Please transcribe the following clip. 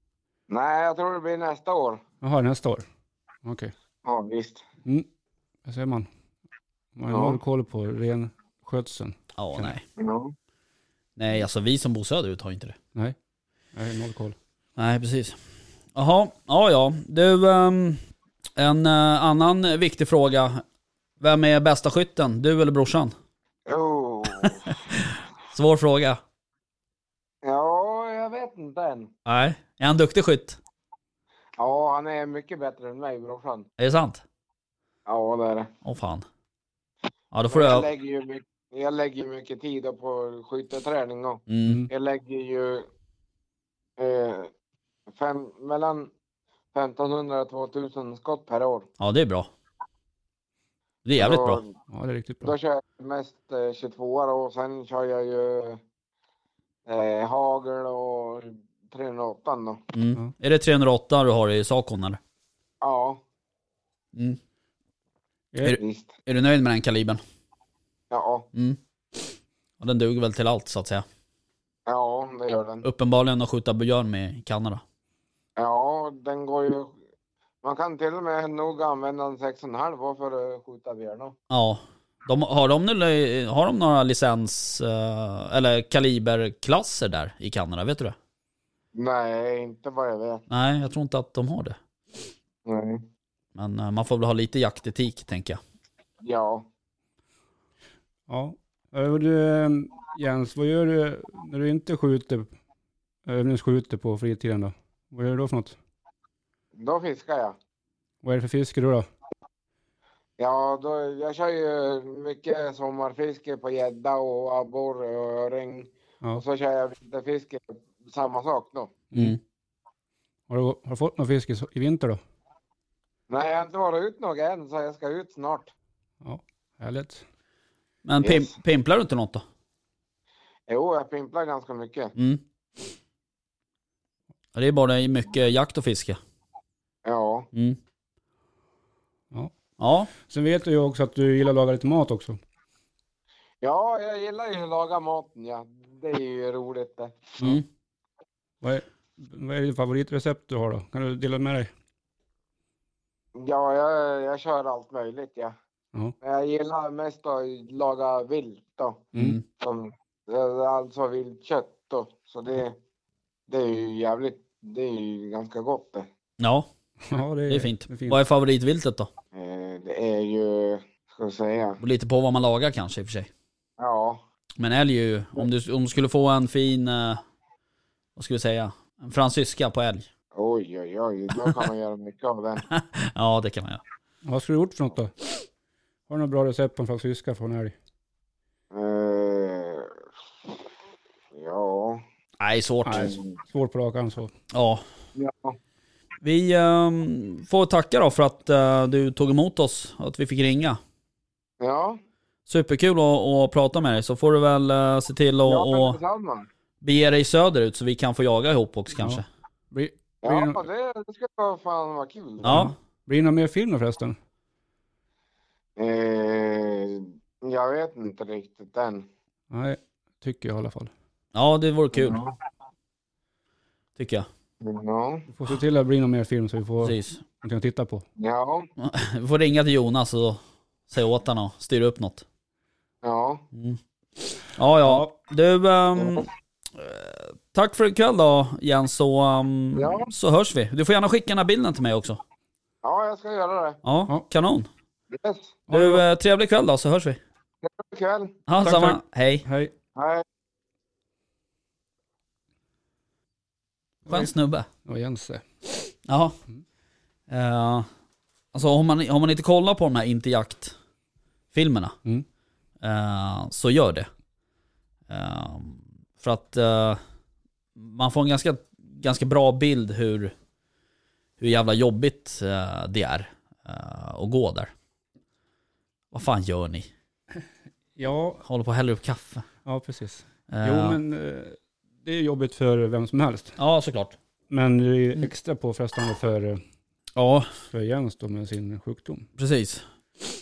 Nej, jag tror det blir nästa år. Jaha, nästa år. Okej, Ja, visst. där ser man. Man har Ja. noll koll på renskötseln. Ja, Kan- nej. Ja. Nej, alltså vi som bor söderut har inte det. Jag har noll koll. Nej, precis. Jaha, ja ja. Du, ehm, en eh, annan viktig fråga. Vem är bästa skytten? Du eller brorsan? Oh. Svår fråga. ja, jag vet inte än. Nej. Är han duktig skytt? Ja, han är mycket bättre än mig, brorsan. Är det sant? Ja, det är det. Åh fan. Ja, då får Jag jag... lägger ju mycket, jag lägger ju mycket tid på skytteträning. Då. Mm, Jag lägger ju eh, fem, mellan 1500 och 2000 skott per år. ja, det är bra. Det är jävligt då, bra. Ja, det är riktigt bra. Då kör jag mest eh, 22 och sen kör jag ju eh, hagel och 308 då. Mm. Är det 308 du har i Sakon eller? Ja, Mm. Är- visst. Är du nöjd med den kalibern? Ja, Mm. Ja, den duger väl till allt så att säga. ja, det gör den. Uppenbarligen att skjuta björn med i Kanada. Ja, den går ju... Man kan till och med nog använda en 6,5 för att skjuta björn. Ja. De, har, de, nu- har de några licens eh, eller kaliberklasser där i Kanada? Vet du det? Nej, inte vad jag vet. Nej, jag tror inte att de har det. Nej. Men eh, man får väl ha lite jaktetik tänker jag. Ja. Ja. Eh, och Du, eh, Jens, vad gör du när du inte skjuter, eh, övningsskjuter på fritiden då? Vad gör du då för något? Då fiskar jag. Vad är det för fiske då? då? Ja, då, jag kör ju mycket sommarfiske på gädda och abborre och öring. Ja. Och så kör jag vinterfiske, samma sak då. Mm. Har, du, har du fått någon fisk i, so- i vinter då? Nej, jag har inte varit ut något än så jag ska ut snart. Härligt. Men pim, Yes. pimplar du inte något då? Jo, jag pimplar ganska mycket. Mm. Ja, Det är bara mycket jakt och fiske. Ja, Mm. Ja. Ja, Sen vet jag ju också att du gillar att laga lite mat också. ja jag gillar ju att laga maten. Ja. Det är ju roligt det. mm. Vad är, vad är ditt favoritrecept du har då? Kan du dela med dig? Ja, jag, jag kör allt möjligt. Ja. Ja. Men jag gillar mest att laga vilt. Då, Mm. som, alltså viltkött. Då. Så det, det är ju jävligt... Det är ju ganska gott det. ja Ja, det är fint. Det är Vad är favoritviltet då? Eh, Det är ju... Ska jag säga? Och Lite på vad man lagar kanske i och för sig. Ja. Men älg är ju, om du, om du skulle få en fin, eh, vad ska vi säga, en fransyska på älg. Oj, oj, oj. Då kan man göra mycket av den. Ja det kan man göra. Vad ska du gjort för något då? Har du något bra recept på en fransyska från älg? Eh, ja. Nej svårt. Nej. Svårt på rak arm så. Ja. ja. Vi eh, får tacka då för att eh, du tog emot oss, att vi fick ringa. Ja, Superkul att, att prata med dig, så får du väl eh, se till att ja men att detsamma. bege dig söderut så vi kan få jaga ihop också kanske. Blir, blir, det Ja, nå- det, det skulle vara fan vara kul. Mm. Ja, blir det någon mer film då förresten? Eh, jag vet inte riktigt än. Nej, tycker jag i alla fall. ja det vore kul tycker jag. Ja, Vi får se till att det blir någon mer film så vi får Precis. någonting att titta på. ja, Vi får ringa till Jonas och säga åt honom och styra upp något. ja. Ja, ja. Du, ehm, eh, tack för ikväll då Jens, så, ehm, Ja. så hörs vi. Du får gärna skicka den här bilden till mig också. Ja, jag ska göra det. Ja, Ja. kanon. Yes. Du, eh, trevlig kväll då, så hörs vi. God kväll. Ja, Tack, samma. tack. Hej. Hej. Hej. Skön snubbe. Och Jens. det. Ja. Eh, alltså om man, om man inte kollar på de här Inte jakt-filmerna Mm. eh, så gör det. Eh, för att eh, man får en ganska, ganska bra bild hur, hur jävla jobbigt eh, det är eh, att gå där. Vad fan gör ni? Ja, Håller på att hälla upp kaffe. ja precis. Eh, Jo men eh, det är jobbigt för vem som helst. Ja såklart. Men det är ju extra påfrestande för, eh, Ja för Jens då med sin sjukdom. Mm. precis.